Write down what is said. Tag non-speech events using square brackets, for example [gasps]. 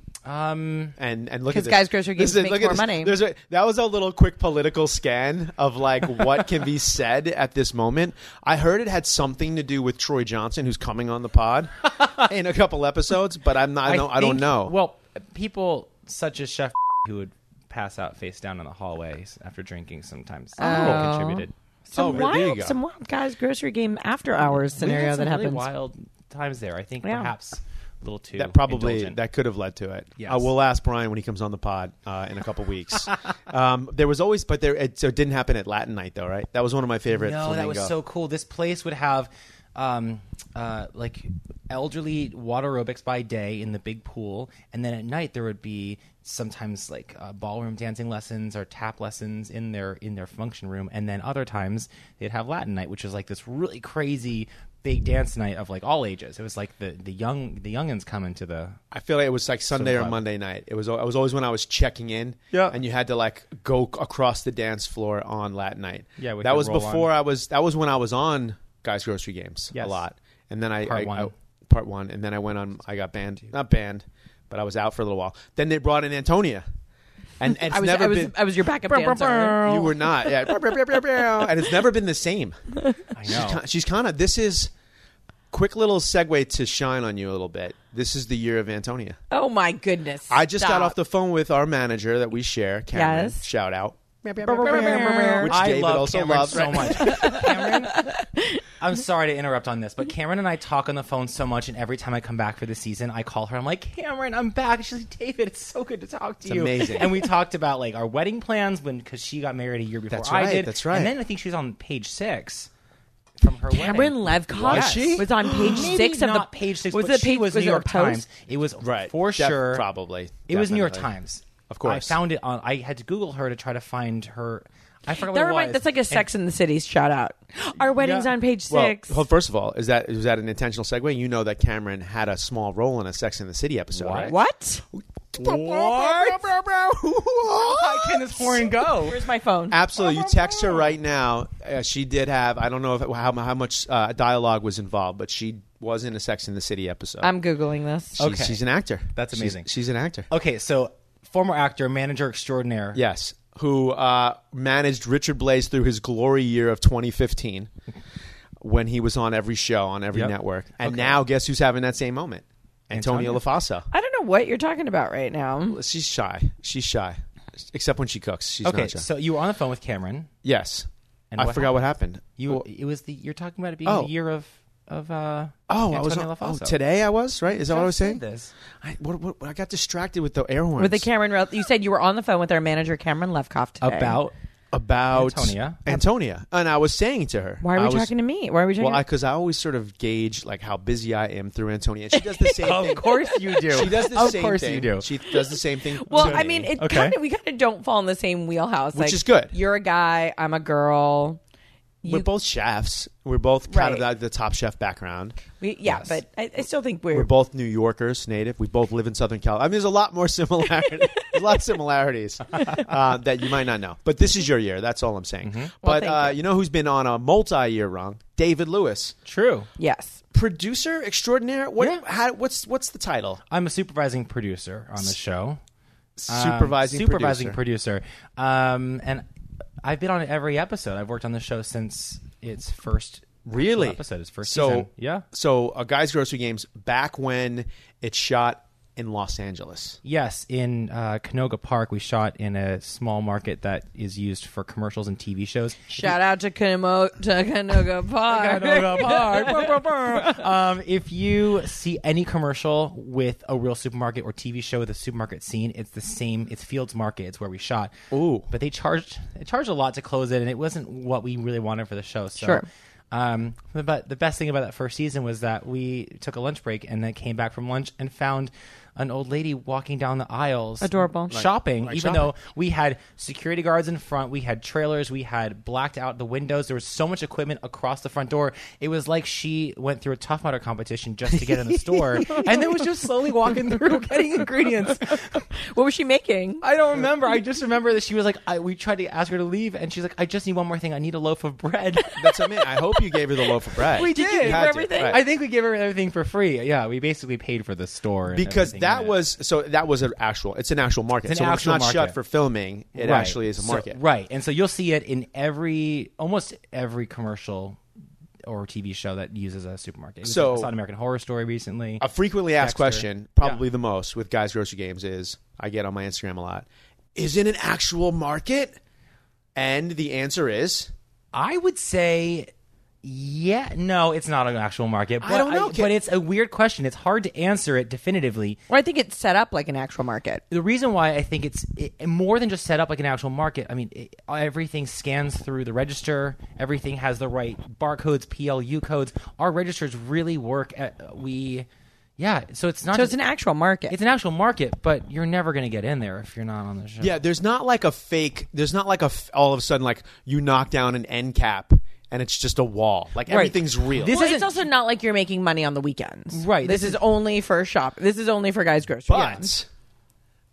Um, And and look at 'Cause this. Guys Grocery This Games is- makes look at more this. money. There's a, that was a little quick political scan of [laughs] like what can be said at this moment. I heard it had something to do with Troy Johnson, who's coming on the [laughs] pod in a couple episodes, but I'm not. I, don't- I don't think- know. Well, people such as Chef [laughs] who would pass out face down in the hallways after drinking sometimes Oh. contributed. Oh, Some really? There you wild, go. some wild guys grocery game after hours We had scenario some that really happens. Wild times there. I think Yeah. perhaps a little too. that probably indulgent. that could have led to it. Yes. Uh, we'll ask Brian when he comes on the pod uh, in a couple [laughs] weeks. um, there was always, but there it, so it didn't happen at Latin night though, right? That was one of my favorite. No, that was Flamingo. so cool. This place would have um, uh, like elderly water aerobics by day in the big pool, and then at night there would be sometimes like uh, ballroom dancing lessons or tap lessons in their in their function room, and then other times they'd have Latin night, which was like this really crazy big dance night of like all ages. It was like the the young the youngins coming to the I feel like it was like Sunday or club. Monday night. It was. al- It was always when I was checking in. Yeah. And you had to like go c- across the dance floor on Latin night. Yeah, we That could was roll before on. I was. That was when I was on Guys Grocery Games Yes. a lot. And then I, Part I- one. I- part one, and then I went on. I got banned, not banned, but I was out for a little while. Then they brought in Antonia, and, [laughs] and it's I was, never I was, been. I was your backup dancer. you were not, yeah, and it's never been the [laughs] same. I [laughs] know. She's kind of. This is quick little segue to shine on you a little bit. This is the year of Antonia. Oh my goodness! I just got Stop. off the phone with our manager that we share, Cameron. Yes. Shout out. Which I David love also Cameron loves. so much. [laughs] Cameron, I'm sorry to interrupt on this, but Cameron and I talk on the phone so much, and every time I come back for the season, I call her. I'm like, Cameron, I'm back. She's like, David, it's so good to talk to you. amazing. And we talked about like our wedding plans when because she got married a year before That's I right, did. that's right. And then I think she was on page six from her Cameron wedding. Levcock Was she? was on page [gasps] Maybe six of the not page six. Was but it she page? was was New it a York Times? post? It was Right. for Def- sure. probably. It was New York Definitely. Times. Of course. I found it on. I had to Google her to try to find her. I forgot what That it reminds. was. That's like a And- Sex in the City's shout out. Our wedding's Yeah. on page Well, six. well, first of all, is that was that an intentional segue? You know that Cameron had a small role in a Sex in the City episode, right? what? How high can this porn go? Where's Oh my phone? Absolutely. You text her right now. Uh, she did have. I don't know if, how how much uh, dialogue was involved, but she was in a Sex in the City episode. I'm googling this. she's, okay. she's an actor. That's She's- amazing. She's, an actor. Okay, so former actor, manager extraordinaire. Yes, who uh, managed Richard Blaze through his glory year of 2015, [laughs] when he was on every show on every Yep. network. And Okay. now, guess who's having that same moment? Antonia Antonia. LaFossa. I don't know what you're talking about right now. She's shy. She's shy. Except when she cooks, she's Okay, not shy. so you were on the phone with Cameron. yes, And I what forgot what happened. Oh, You Well, it was the you're talking about it being Oh. the year of of uh oh, I Antonio was on, oh LaFosso. today. I was right. Is that what I was saying? This. I, what, what, I got distracted with the air horns. With the Cameron, Rel- you said you were on the phone with our manager Cameron Levkoff today. About about Antonia. Antonia, and I was saying to her, why are we I was- talking to me? Why are we talking? Well, because I, always sort of gauge like how busy I am through Antonia. And she does the same thing. Of course you [laughs] do. She does the of same course thing. you do. She does the same thing. Well, to I me. mean, it Okay. kind of we kind of don't fall in the same wheelhouse, Which Like, is good. You're a guy, I'm a girl. we're you- both chefs. We're both kind of Right. like the top chef background. We, yeah, but I, I still think we're, We're both New Yorkers, native. We both live in Southern California. I mean, there's a lot more [laughs] similarities. there's a lot of similarities uh, that you might not know. But this is your year. That's all I'm saying. But thank uh, you know who's been on a multi-year run? David Lewis, True. yes. producer extraordinaire. What? How, what's what's the title? I'm a supervising producer on the show. Um, supervising supervising producer. producer. Um, and I've been on every episode. I've worked on the show since its first actual Really? episode, its first so, season. Yeah. So, uh, Guys Grocery Games back when it shot in Los [laughs] Angeles. Yes, in uh, Canoga Park, we shot in a small market that is used for commercials and TV shows. Shout out to Kano to [laughs] Canoga Park. um, if you see any commercial with a real supermarket or TV show with a supermarket scene, it's the same. It's Fields Market. It's where we shot. Ooh. But they charged they charged a lot to close it, and it wasn't what we really wanted for the show. So. Sure. Um, but the best thing about that first season was that we took a lunch break and then came back from lunch and found an old lady walking down the aisles, Adorable. shopping. like even shopping. though we had security guards in front. We had trailers. We had blacked out the windows. There was so much equipment across the front door. It was like she went through a Tough Mudder competition just to get in [laughs] the store, and then was just slowly walking through getting [laughs] ingredients. What was she making? [laughs] I don't remember. I just remember that she was like, I, we tried to ask her to leave, and she's like, I just need one more thing. I need a loaf of [laughs] bread. That's what I mean. I hope you gave her the loaf of bread. We Did did. you give had her to, everything? right. I think we gave her everything for free. Yeah, we basically paid for the store and because everything that in it. was so that was an actual it's an actual market It's so an when it's actual not shut market. for filming it Right. actually is a So- market right. And so you'll see it in every almost every commercial or TV show that uses a supermarket. It was- So- I saw an American Horror Story recently. a frequently asked Dexter. question probably the most with guys grocery games is i get on my instagram a lot is it an actual market and the answer is I would say yeah, no, it's not an actual market. But don't know, kid. but it's a weird question. It's hard to answer it definitively. Or I think it's set up like an actual market. the reason why I think it's it, more than just set up like an actual market. I mean, it, everything scans through the register. Everything has the right barcodes, PLU codes. Our registers really work. At, we, yeah. So it's not. So it's just- an actual market. it's an actual market, but you're never going to get in there if you're not on the show. Yeah, there's not like a fake. There's not like a f- all of a sudden like you knock down an end cap and it's just a wall. Like everything's real. This well, it's isn't- also not like you're making money on the weekends. Right, This, this is, only for shop. This is only for guys' grocery. but games.